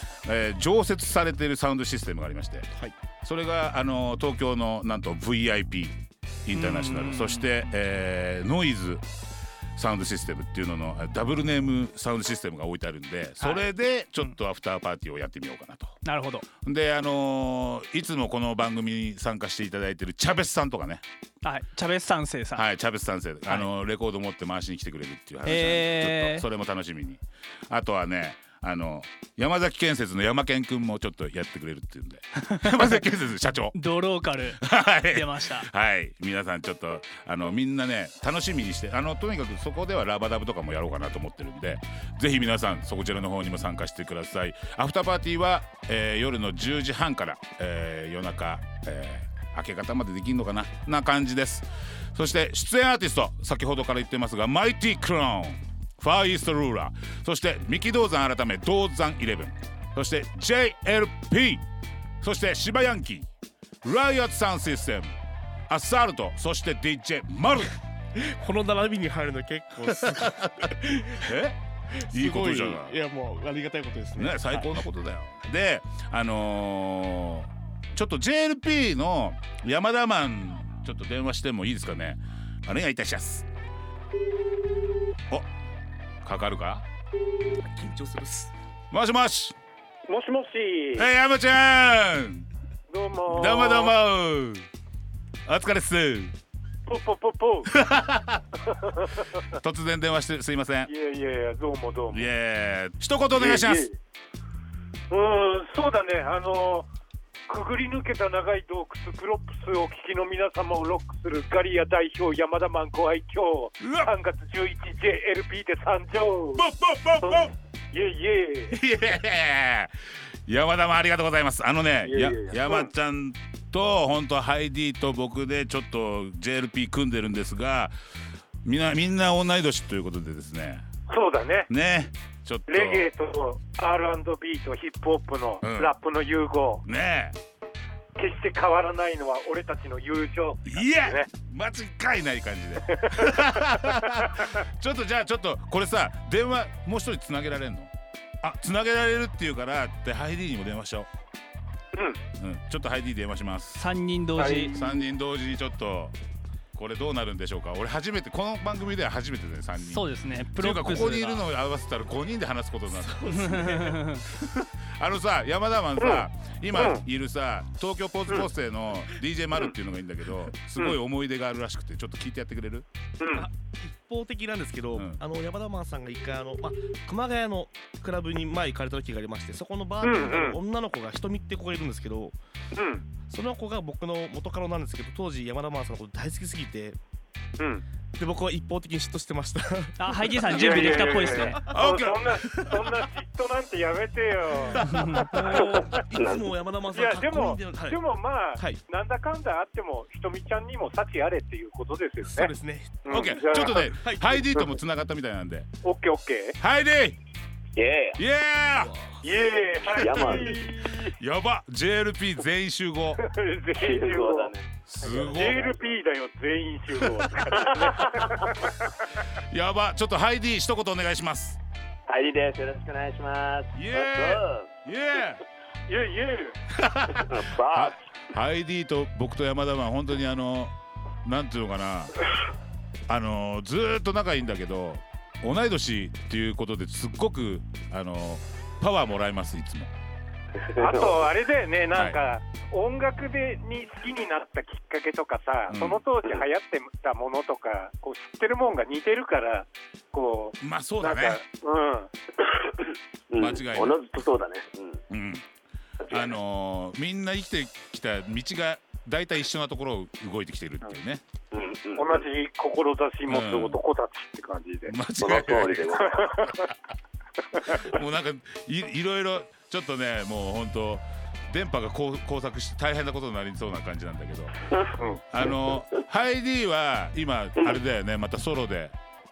えー常設されているサウンドシステムがありましてはいそれがあの東京のなんと VIP インターナショナうルんそして、えーノイズサウンドシステムっていうののダブルネームサウンドシステムが置いてあるんでそれでちょっとアフターパーティーをやってみようかなと。なるほど。であのーいつもこの番組に参加していただいてるチャベスさんとかねはい。チャベス三世さん。はいチャベス三世、あのーレコード持って回しに来てくれるっていう話なんで、へちーょっとそれも楽しみにあとはねあの山崎建設の山健くんもちょっとやってくれるってい うんで山崎建設社長ドロー カルはい出ました。はい皆さんちょっとあのみんなね楽しみにしてあのとにかくそこではラバダブとかもやろうかなと思ってるんでぜひ皆さんそこちらの方にも参加してくださいアフターパーティーは、えー夜の10時半から、えー夜中、えー明け方までできるのかなな感じですそして出演アーティスト先ほどから言ってますがマイティクローンファーイーストルーラーそして三木銅山改め銅山イレブンそして JLP そして芝ヤンキーライアットサウンドシステムアサルトそして DJ マルこの並びに入るの結構す ごいえいいことじゃないいやもうありがたいことですねね最高なことだよ、であのーちょっと JLP の山田マンちょっと電話してもいいですかねお願いいたしますおかかるか緊張するっすもしもしもしもし。えー、山ちゃんどうも。どうもどうも。お疲れっすぽぽ ぽぽ。突然電話してすいませんいやいやいや、どうもどうも。いえ一言お願いしますええ。うん、そうだね。あのくぐり抜けた長い洞窟プロップスをお聞きの皆様をロックするガリア代表山田マンご愛嬌うわ3月 11JLP で参上ボッボッボッボッいえいえいや山田もありがとうございますあのねいやいやいやや山ちゃんと本当ハイディと僕でちょっと JLP 組んでるんですがみんなみんな同い年ということでですねそうだ ねねちょっとレゲエと R&B とヒップホップのうんラップの融合、ね決して変わらないのは俺たちの友情いやね間違いない感 じでちょっとじゃあちょっとこれさ電話もう一人つなげられんのあつなげられるっていうからってハイディにも電話しちゃおううんうんちょっとハイディ電話します三人同はい時。三人同時にちょっとこれどうなるんでしょうか俺初めてこの番組では初めてで3人そううですね。ププロうかッこプスこにいるがのを合わせたら5人で話すことになる あのさ山田マンさ、今いるさ東京ポーズ構成の DJ マルっていうのがいいんだけどすごい思い出があるらしくてちょっと聞いてやってくれるうん一方的なんですけど、うんあの山田マンさんが一回あの、まあ、熊谷のクラブに前行かれた時がありましてそこのバーテンダーの女の子が瞳って子がいるんですけどうんその子が僕の元カノなんですけど当時山田マンさんのこと大好きすぎてうんで僕は一方的に嫉妬してま したあハイジさん準備できたっぽいですねもう OK そんなそんな嫉妬なんてやめてよいつも山田真央いさんやかでっこいいもんだよはいでもまあ、はいなんだかんだあってもひとみちゃんにも幸あれっていうことですよねそうですねうん OK じゃあちょっとねはいハイディともつながったみたいなんでオッケーオッケハイデイエィイエーイエーイ山はい ーイやば JLP 全員集合ー全イ員集集合合だねすごい JLP だよ全員集合やばちょっとハイディ一言お願いしますハイリですよろしくお願いしますイエーイーイエいやいやバーイハイディと僕と山田は本当にあのなんていうのかなあのずーっと仲いいんだけど同い年っていうことですっごくあのパワーもらいますいつもーあとあれだよねなんか、音楽でに好きになったきっかけとかさ、うんその当時流行ってたものとかこう知ってるもんが似てるからこうまあそうなだんかねうんうん間違いないおのずとそうだねうんうんあのーみんな生きてきた道が大体一緒なところを動いてきてるっていうね、うんうん同じ志持つ男たちって感じで、そ間違のいない通りでございますもうなんかいいろいろちょっとねもう本当電波が交交錯して大変なことになりそうな感じなんだけど、うんあのハイディは今あれだよねまたソロで